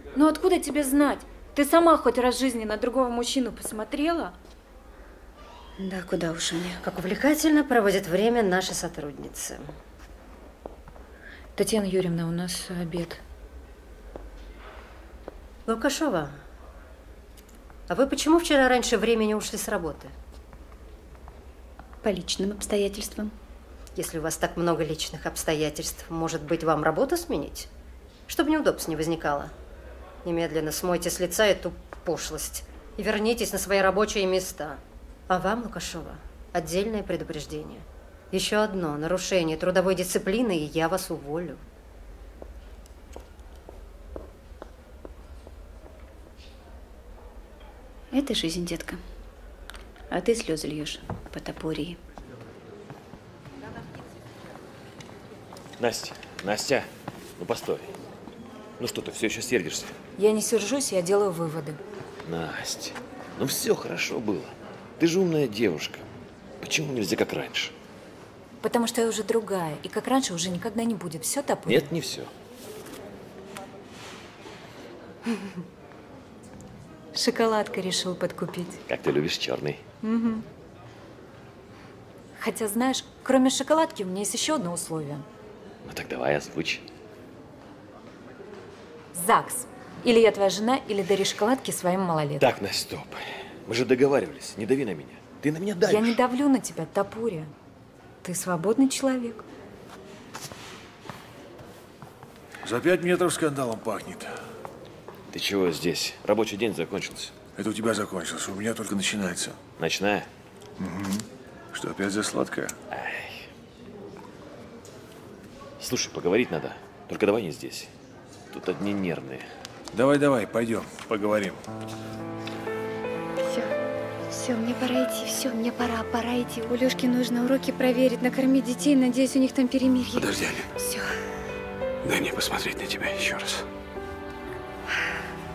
Но откуда тебе знать? Ты сама хоть раз в жизни на другого мужчину посмотрела? Да, куда уж мне. Как увлекательно проводит время наши сотрудницы. Татьяна Юрьевна, у нас обед. Лукашова, а вы почему вчера раньше времени ушли с работы? По личным обстоятельствам. Если у вас так много личных обстоятельств, может быть, вам работу сменить? Чтобы неудобств не возникало. Немедленно смойте с лица эту пошлость и вернитесь на свои рабочие места. А вам, Лукашова, отдельное предупреждение. Еще одно нарушение трудовой дисциплины, и я вас уволю. Это жизнь, детка. А ты слезы льешь по топории. Настя, Настя, ну постой. Ну что ты все еще сердишься? Я не сержусь, я делаю выводы. Настя, ну все хорошо было. Ты же умная девушка. Почему нельзя как раньше? Потому что я уже другая, и как раньше уже никогда не будет. Все топор. Нет, не все. Шоколадка решил подкупить. Как ты любишь черный. Угу. Хотя, знаешь, кроме шоколадки у меня есть еще одно условие. Ну так давай озвучь. ЗАГС. Или я твоя жена, или дари шоколадки своим малолеткам. Так, Настя, стоп. Мы же договаривались. Не дави на меня. Ты на меня давишь. Я не давлю на тебя, Топуря. Ты свободный человек. За пять метров скандалом пахнет. Ты чего здесь? Рабочий день закончился. Это у тебя закончился, у меня только начинается. Ночная? Угу. Что, опять за сладкое? Слушай, поговорить надо. Только давай не здесь. Тут одни нервные. Давай, давай, пойдем, поговорим. Все, все, мне пора идти, все, мне пора, пора идти. У Лешки нужно уроки проверить, накормить детей, надеюсь, у них там перемирие. Подожди, Аля. Все. Дай мне посмотреть на тебя еще раз.